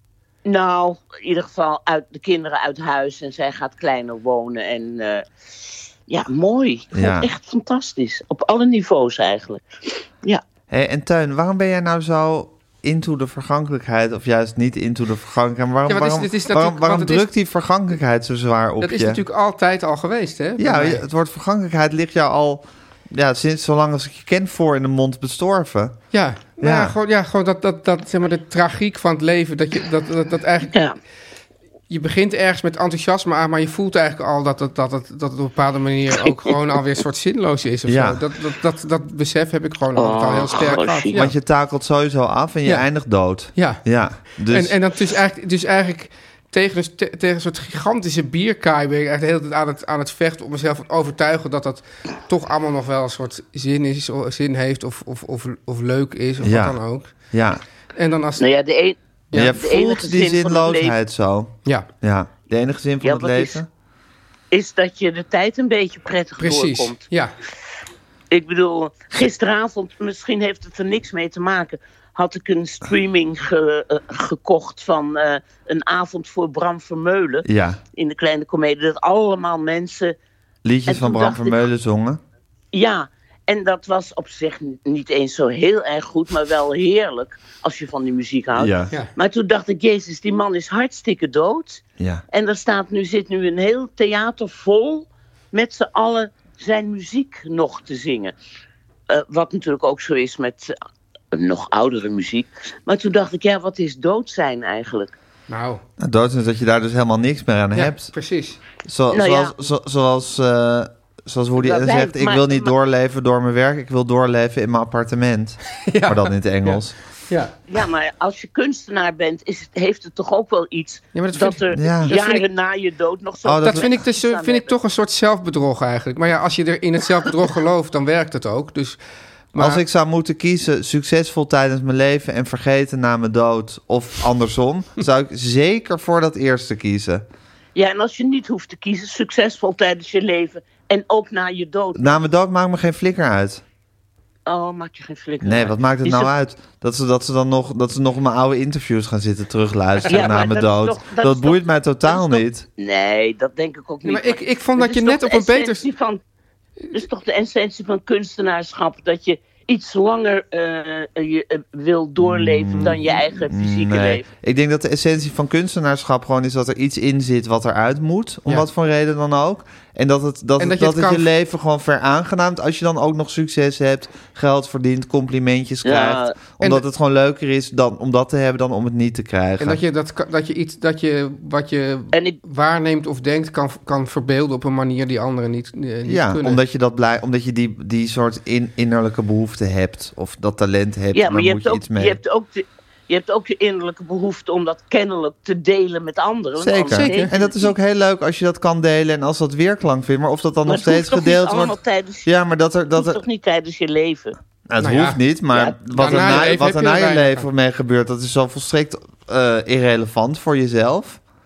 Nou, in ieder geval uit, de kinderen uit huis en zij gaat kleiner wonen. En eh, ja, mooi. Ik vond Ja. het echt fantastisch. Op alle niveaus eigenlijk. Ja. Hé, en Tuin, waarom ben jij nou zo into de vergankelijkheid of juist niet into de vergankelijkheid? Waarom, Ja, want het is- waarom, het waarom, is natuurlijk- waarom want het drukt die vergankelijkheid zo zwaar op Dat je? is natuurlijk altijd al geweest, hè? bij ja, mij. je- het woord vergankelijkheid ligt jou al ja, sinds zolang als ik je ken voor in de mond bestorven. Ja, maar Ja. ja. gewoon, ja, gewoon dat, dat, dat, zeg maar, de tragiek van het leven. Dat je, dat, dat, dat eigenlijk, ja. je begint ergens met enthousiasme aan, maar je voelt eigenlijk al dat het, dat het, dat het op een bepaalde manier ook gewoon alweer een soort zinloos is. Of Ja. zo. Dat, dat, dat, dat besef heb ik gewoon altijd al heel sterk Oh, gehad. shit. Ja. Want je takelt sowieso af en je Ja. eindigt dood. ja. Ja, dus En, en dat dus eigenlijk, dus eigenlijk tegen, een, st- tegen een soort gigantische bierkaai ben ik echt de hele tijd aan het, aan het vechten om mezelf te overtuigen dat dat toch allemaal nog wel een soort zin, is, of zin heeft of, of, of, of leuk is of Ja. wat dan ook. ja. En dan als... Nou ja, de een. je de enige voelt die zin van het zinloosheid zo. Ja. Ja, de enige zin van Ja, het wat is- leven. is dat je de tijd een beetje prettig Precies, doorkomt. ja. Ik bedoel, gisteravond, misschien heeft het er niks mee te maken. Had ik een streaming ge- eh, gekocht van eh, een avond voor Bram Vermeulen Ja, in de Kleine Comedie. Dat allemaal mensen liedjes En van toen Bram dacht ik- Vermeulen zongen. Ja, en dat was op zich n- niet eens zo heel erg goed, maar wel heerlijk als je van die muziek houdt. Ja, Ja. Maar toen dacht ik, Jezus, die man is hartstikke dood. ja. En er staat nu, zit nu een heel theater vol met z'n allen zijn muziek nog te zingen. Eh, wat natuurlijk ook zo is met eh, nog oudere muziek. Maar toen dacht ik, ja, wat is dood zijn eigenlijk? Nou, Nou, dood is dat je daar dus helemaal niks meer aan ja, hebt. precies. Zo- Nou zoals, ja. zo- zoals, eh, zoals Woody Dat Allen wij- zegt, ik maar- wil niet maar- doorleven door mijn werk, ik wil doorleven in mijn appartement. Maar dan in het Engels. Ja, Ja, maar als je kunstenaar bent, is, het- heeft het toch ook wel iets Ja, maar dat dat vind er Ja. dat vind jaren ik- na je dood nog zo Oh, dat vind ik, dus, eh, vind ik toch een soort zelfbedrog eigenlijk. Maar ja, als je er in het zelfbedrog gelooft, dan werkt het ook. Dus, maar, Als ik zou moeten kiezen, succesvol tijdens mijn leven en vergeten na mijn dood, of andersom, zou ik zeker voor dat eerste kiezen. Ja, en als je niet hoeft te kiezen, succesvol tijdens je leven en ook na je dood. Na mijn dood maakt me geen flikker uit. Oh, maak je geen flikker. Nee, uit. wat maakt het Is nou het- uit? Dat ze, dat ze dan nog, dat ze nog mijn oude interviews gaan zitten terugluisteren Ja, na maar mijn dat is dood. toch- dat dat is toch- boeit mij totaal dat is toch- niet. Nee, dat denk ik ook niet. maar ik, ik vond dat dat je is net toch op de een beter... essentie Van, dat is toch de essentie van kunstenaarschap, dat je iets langer eh, je, eh, wil doorleven dan je eigen fysieke Mm, Nee. leven. Ik denk dat de essentie van kunstenaarschap gewoon is dat er iets in zit wat eruit moet. Om Ja. wat voor reden dan ook. En dat het, dat En het, dat je dat het het kan- je leven gewoon veraangenaamt. Als je dan ook nog succes hebt, geld verdient, complimentjes Ja. krijgt. Omdat het gewoon leuker is dan, om dat te hebben dan om het niet te krijgen. En dat je, dat, kan- dat je iets dat je, wat je En ik, waarneemt of denkt kan, kan verbeelden op een manier die anderen niet, eh, niet ja, kunnen. omdat je, dat blij, omdat je die, die soort in, innerlijke behoefte hebt. Of dat talent hebt, ja, maar maar je moet hebt, je ook, iets mee. je hebt ook de... Je hebt ook je innerlijke behoefte om dat kennelijk te delen met anderen. want Zeker. anders delen En dat is ook heel leuk als je dat kan delen en als dat weerklank vindt. Maar of dat dan Maar nog het hoeft steeds toch niet gedeeld allemaal wordt. tijdens- Ja, maar dat er, Dat dat is er, toch niet tijdens je leven? Nou, het Nou ja. hoeft niet, maar Ja, wat er daarna na, even wat heb er je na er je weinig leven aan. mee gebeurt, dat is zo volstrekt eh, irrelevant voor jezelf.